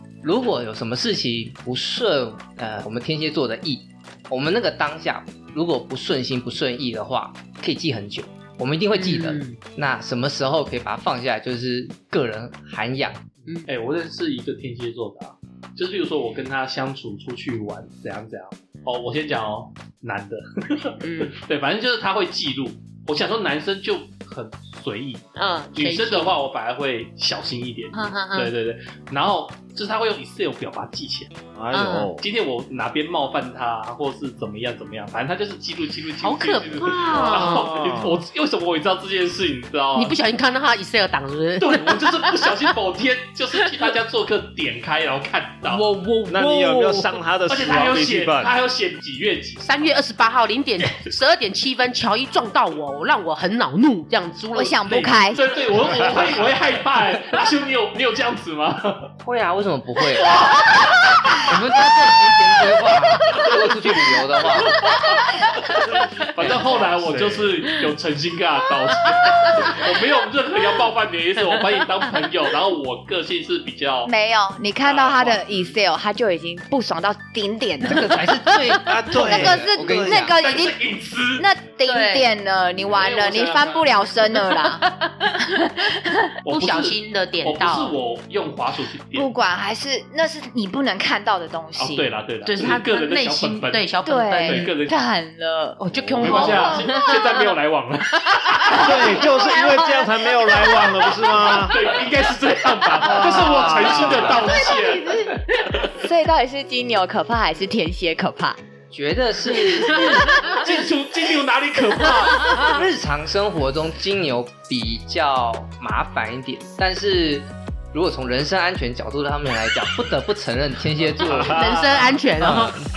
如果有什么事情不顺，呃，我们天蝎座的意，我们那个当下如果不顺心不顺意的话，可以记很久，我们一定会记得。嗯那什么时候可以把它放下来，就是个人涵养。哎、我认识一个天蝎座的、啊，就是比如说我跟他相处、出去玩怎样怎样。哦，我先讲哦，男的，嗯对，反正就是他会记录。我想说男生就很随意，嗯，女生的话我反而会小心一点。哼哼对哼，对对，然后就是他会用 Excel 表把它记起来。哎呦，今天我哪边冒犯他，啊或是怎么样怎么样，反正他就是记录记录记录。好可记录记录然怕哦！后我为什么我也知道这件事，你知道吗？你不小心看到他 Excel 档是不是？对，我就是不小心某天就是去他家做客，点开然后看到，那你有没有上他的啊哦而且死他还有啊亡笔记写，本他？还有写几月几。三月二十八号零点十二点七分，乔伊撞到我，让我很恼怒，这样子。我想不开，对对，我我会我会害怕、欸。阿修，你有你有这样子吗？会啊，为什么不会？我们在这提前规划，啊 如果出去旅游的话，反正后来我就是有诚心跟他道歉，我没有任何要冒犯你的意思，我把你当朋友。然后我个性是比较没有，你看到他的 Excel，他就已经不爽到顶点了。这 个才是最啊，那对个我是跟你那讲个但已经是隐私。那顶点了，你完了，对我你想翻不了身了啦。我不是小，心的我点不是到，我用滑鼠去点 不。管还是那是你不能看到的东哦，西。对啦对啦，就是他个他人的内小心本本。对小本对本，个人对，干 了，我就没没 Q 关我系啊，现现在没有来往了。 对，就是因为这样才没有来往了，不是吗？对，应该是这样吧。这是我诚心的道歉。所以到底是金牛可怕还是天蝎可怕？觉得是进出金牛哪里可 怕？ 日常生活中金牛比较麻烦一点，但是如果从人身安全角度上面来讲，不得不承认天蝎座 人身安全哦。